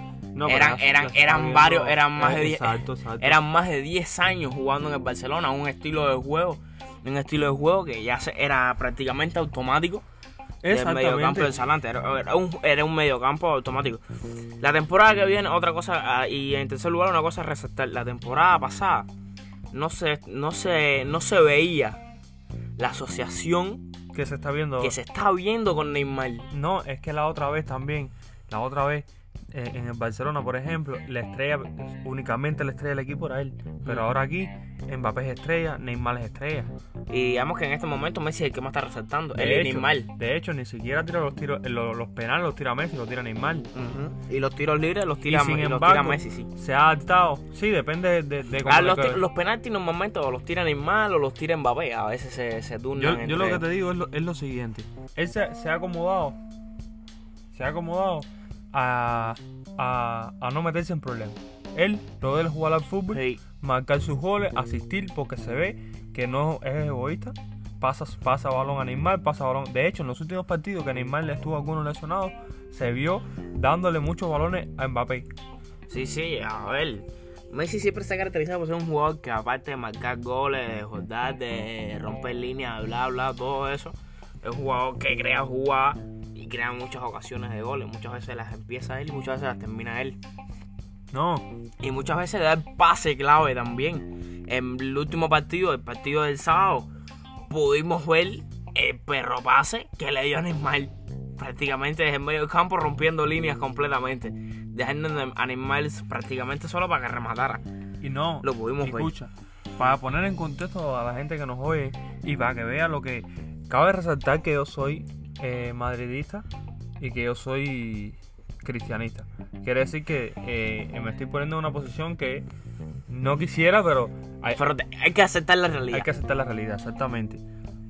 No, pero Eran- ya- eran- ya se eran está varios, viendo- eran más de diez- Exacto, exacto. Eran más de 10 años jugando en el Barcelona, un estilo de juego, un estilo de juego que ya se- era prácticamente automático del mediocampo Exactamente. del Salante. Era, era un, era un mediocampo automático. La temporada que viene, otra cosa, ah, y en tercer lugar, una cosa a resaltar. La temporada pasada no se, no se, no se veía la asociación Que se está viendo. que se está viendo con Neymar. No, es que la otra vez también, la otra vez eh, en el Barcelona, por ejemplo, la estrella, únicamente la estrella del equipo era él. Pero Mm. ahora aquí, Mbappé es estrella, Neymar es estrella. Y digamos que en este momento Messi es el que más está resaltando. De Él y hecho, Neymar. De hecho, ni siquiera tira los tiros, eh, los, los penales los tira Messi, los tira Neymar. Ujú. Y los tiros libres los Y tira, sin y los embargo, tira Messi, sí. Se ha adaptado. Sí, depende de, de, de cómo Ah, le los, quede. ti- los penaltis normalmente o los tira Neymar o los tira Mbappé. A veces se, se turnan. Yo, yo lo entre- que te digo es lo, es lo siguiente. Él se, se ha acomodado. Se ha acomodado a, a, a no meterse en problemas. él lo de él es jugar al fútbol, Sí. marcar sus goles, asistir, porque se ve que no es egoísta. Pasa, pasa balón a Neymar, pasa balón. De hecho, en los últimos partidos que Neymar le estuvo a algunos lesionados, se vio dándole muchos balones a Mbappé. Sí, sí, a ver. Messi siempre se ha caracterizado por ser un jugador que aparte de marcar goles, de jordar, de romper líneas, de bla, bla, todo eso, es un jugador que crea jugadas y crea muchas ocasiones de goles. Muchas veces las empieza él y muchas veces las termina él. No, Y muchas veces le da el pase clave también. En el último partido, el partido del sábado, pudimos ver el perro pase que le dio a Neymar. Prácticamente desde el medio del campo rompiendo líneas completamente. Dejando a Neymar prácticamente solo para que rematara. y no. Lo pudimos ver. Escucha, para poner en contexto a la gente que nos oye y para que vea lo que. Cabe resaltar que yo soy eh, madridista y que yo soy cristianista. Quiere decir que eh, me estoy poniendo en una posición que no quisiera, pero hay, Pero te- hay que aceptar la realidad. hay que aceptar la realidad, exactamente.